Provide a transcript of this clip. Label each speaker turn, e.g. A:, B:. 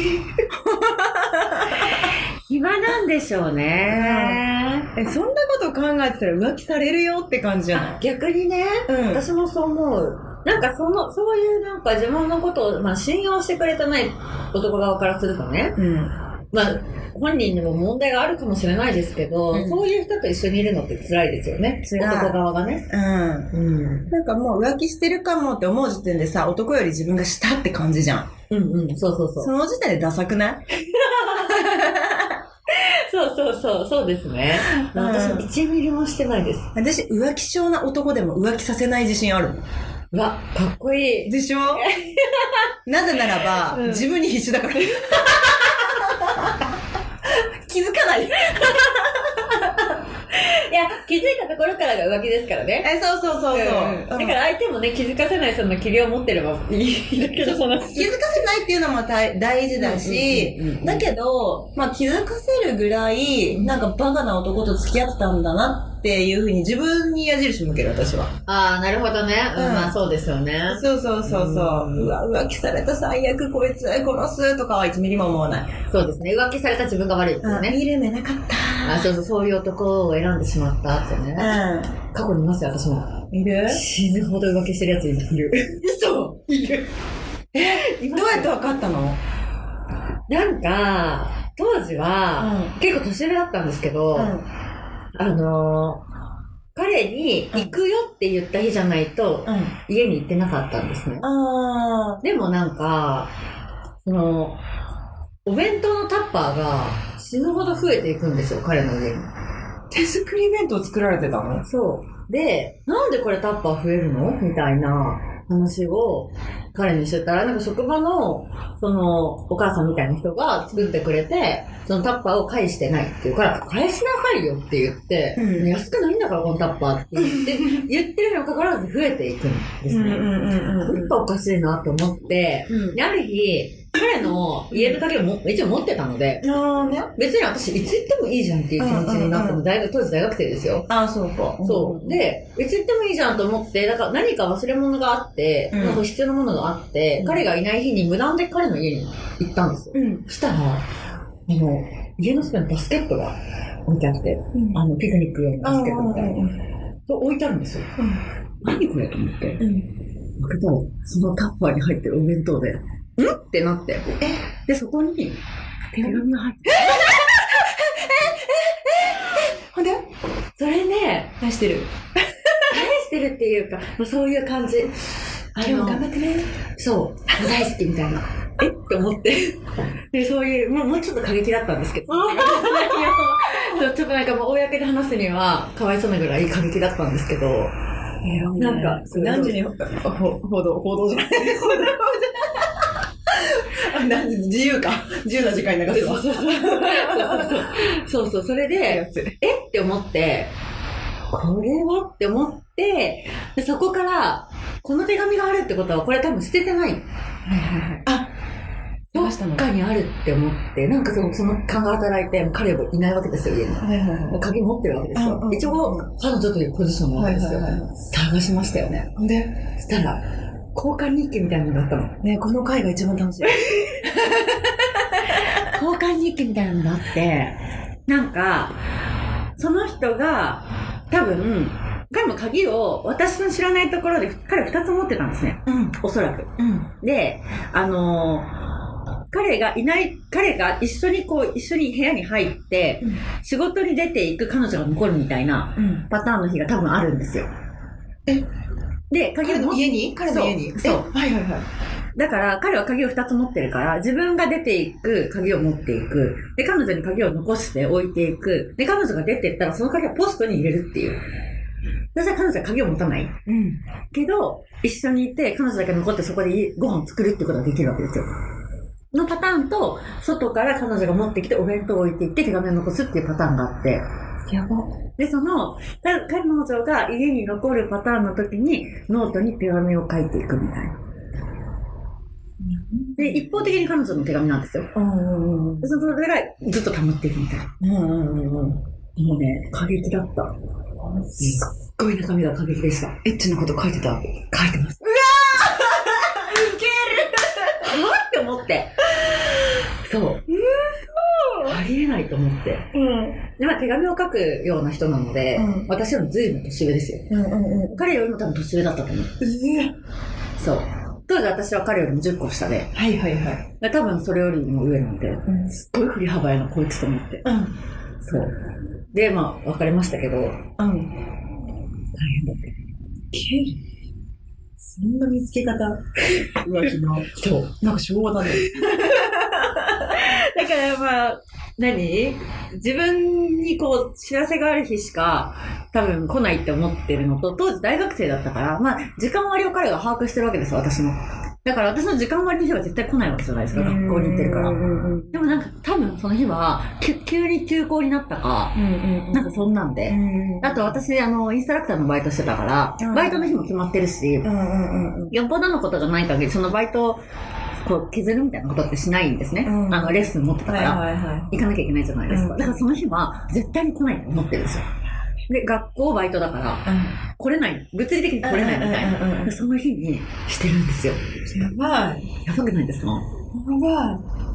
A: 暇なんでしょうね。
B: え、そんなこと考えてたら浮気されるよって感じじゃない
A: 逆にね、
B: うん。
A: 私もそう思う。なんかその、そういうなんか自分のことを、まあ信用してくれてない男側からするとね、
B: うん。
A: まあ本人にも問題があるかもしれないですけど、
B: うん
A: そういう人と一緒にいるのって辛いですよね。
B: 辛い
A: 男側がね。
B: うん。
A: うん。うん
B: なんかもう浮気してるかもって思う時点でさ、男より自分がしたって感じじゃん。
A: うん、そうそうそう。
B: その時点でダサくない
A: そうそうそう、そうですね。
B: うん
A: 私も1ミリもしてないです。
B: 私、浮気症な男でも浮気させない自信あるもん
A: うわ、かっこいい。
B: で しょなぜならば、
A: うん
B: 自分に必死 だから。気づかない。
A: いや、気づいたところからが浮気ですからね。
B: え、そうそうそうそう。
A: んだから相手もね、気づかせないその器量を持ってればいいだけど、その。
B: 気づかせないっていうのも大大事だし
A: うんうんうんう、ん
B: だけど、まあ気づかせるぐらい、なんかバカな男と付き合ってたんだなっていうふうに自分に矢印向ける私は。
A: ああ、なるほどね。うん、
B: うん
A: まあそうですよね。
B: そうそうそうそう。う
A: うん
B: わ、浮気された最悪こいつ殺すとかは1ミリも思わない。
A: そうですね。浮気された自分が悪いですよね。
B: 見る目なかった。
A: あそうそう、そういう男を選んでしまったってね。過去にいますよ、私も。
B: うん。いる
A: 死ぬほど浮気してるやついる。
B: 嘘
A: いる。え
B: どうやって分かったの
A: なんか、当時は、結構年上だったんですけど、
B: う
A: あのー彼に行くよって言った日じゃないと、
B: ん。
A: 家に行ってなかったんですね。
B: あ
A: でもなんか、その、お弁当のタッパーが死ぬほど増えていくんですよ、彼の家に。
B: ー。手作り弁当作られてたの
A: そう。で、なんでこれタッパー増えるのみたいな話を彼にしてたら、なんか職場の、その、お母さんみたいな人が作ってくれて、そのタッパーを返してないっていうから、返しなさいよって言って、
B: うん
A: 安くないんだからこのタッパーって言って、 言ってるにもかかわらず増えていくんですね。
B: んうん
A: やっぱおかしいなと思って、
B: うん
A: である日、彼の家の鍵をも一応持ってたので、
B: ああね。
A: 別に私いつ行ってもいいじゃんっていう気持ちになった
B: うんうんう
A: の、
B: ん
A: 大学、当時大学生ですよ。
B: ああ、そうか。
A: そう。で、いつ行ってもいいじゃんと思って、だから何か忘れ物があって、
B: うん
A: なんか必要なものがあって、
B: うん
A: 彼がいない日に無断で彼の家に行ったんですよ。
B: うん。
A: そしたら、あの、家の下にバスケットが置いてあって、
B: うん。
A: あの、ピクニック用のバスケットみたいな。
B: う
A: そう置いてあるんですよ。何これと思って。
B: ん。
A: だけど、そのタッパーに入ってるお弁当で、んってなって。で、そこに、手紙が入って。
B: ほんで
A: それね、
B: 出してる。
A: 愛してるっていうか、まあ、そういう感じ。あ
B: 今日も頑張ってね。
A: そう、大好きみたいな。えって思って。で、そういう、もうもうちょっと過激だったんですけど。 そうちょっとなんかもう公で話すには、かわいそうなぐらい過激だったんですけど。なんかすごい
B: 何時にほほ報道、報道じゃない報道じゃない。あ何時自由か。自由な時間に流すわ。
A: そうそう、それで、えって思って、これはって思って、でそこから、この手紙があるってことは、これ多分捨ててない。ど
B: 流
A: っ
B: したの
A: かにあるって思って、なんかそのその勘が働いて、もう彼はいないわけですよ、家に。
B: はいはいは
A: 鍵持ってるわけです
B: うん
A: よ
B: う。ん
A: 一応、彼女というポジションなわけですよ
B: はいはいはい。
A: 探しましたよね。
B: い。ほんで、
A: そしたら、交換日記みたいなのがあったの。
B: ね、この回が一番楽しい。
A: 交換日記みたいなのがあって、なんか、その人が、多分、彼も鍵を私の知らないところで、彼2つ持ってたんですね。
B: うん。
A: おそらく。
B: うん。
A: で、あのー彼がいない、彼が一緒にこう、一緒に部屋に入って、
B: うん
A: 仕事に出ていく彼女が残るみたいな
B: うん。
A: パターンの日が多分あるんですよ。
B: え
A: で、鍵を
B: 彼
A: 持
B: の
A: っ
B: 家に彼の家に。
A: そう
B: えはいはいはい。
A: だから、彼は鍵を2つ持ってるから、自分が出ていく、鍵を持っていく。で、彼女に鍵を残して置いていく。で、彼女が出てったら、その鍵をポストに入れるっていう。そしたら彼女は鍵を持たない。
B: うん。
A: けど、一緒にいて、彼女だけ残ってそこでご飯を作るってことができるわけですよ。のパターンと、外から彼女が持ってきてお弁当を置いていって手紙を残すっていうパターンがあって。
B: やば。
A: で、その、た彼女が家に残るパターンの時に、ノートに手紙を書いていくみたいな。で、一方的に彼女の手紙なんですよ。
B: うんうん
A: でそのそれがずっと溜まっていくみたいな。
B: うんうん。
A: もうね、過激だった。すっごい中身が過激でした。
B: エッチなこと書いてた。
A: 書いてます。うわーウケるはって思って。そう。ありえないと思って。
B: うん。
A: でまあ手紙を書くような人なので、
B: うん
A: 私よりも随分年上ですよ。
B: うんうんうん。
A: 彼よりも多分年上だったと思う。そう。当時私は彼よりも10個下で、
B: はいはいはい。
A: 多分それよりも上なんで、
B: うん。
A: すっごい振り幅やな、こいつと思って。そう。で、まあ、別れましたけど、大変だ
B: うん。うん。
A: っ
B: そんな見つけ方。浮気の。
A: た。そう。
B: なんか昭和だね。
A: だからまあ、何自分にこう、知らせがある日しか、多分来ないって思ってるのと、当時大学生だったから、まあ、時間割を彼が把握してるわけですよ、私の。だから私の時間割の日は絶対来ないわけじゃないですか、学校に行ってるか
B: う
A: ら。
B: んうん
A: でもなんか、多分その日は、きゅ急に休校になったか、
B: うん。
A: なんかそんなんで。
B: うん
A: あと私、あの、インストラクターのバイトしてたから
B: う、ん
A: バイトの日も決まってるし
B: う、んうんうんうん。
A: よっぽどのことがない限り、そのバイトを、こう、削るみたいなことってしないんですね。
B: うん
A: あの、レッスン持ってたから。
B: いは
A: 行かなきゃいけないじゃないですか。
B: うん
A: だからその日は絶対に来ないと思ってるんですよ。で、学校バイトだから、
B: い。うん。
A: 来れない、物理的に来れないみたいな。
B: うんうんうんうん
A: でその日にしてるんですよ。
B: やばい。
A: やばくないですか
B: やば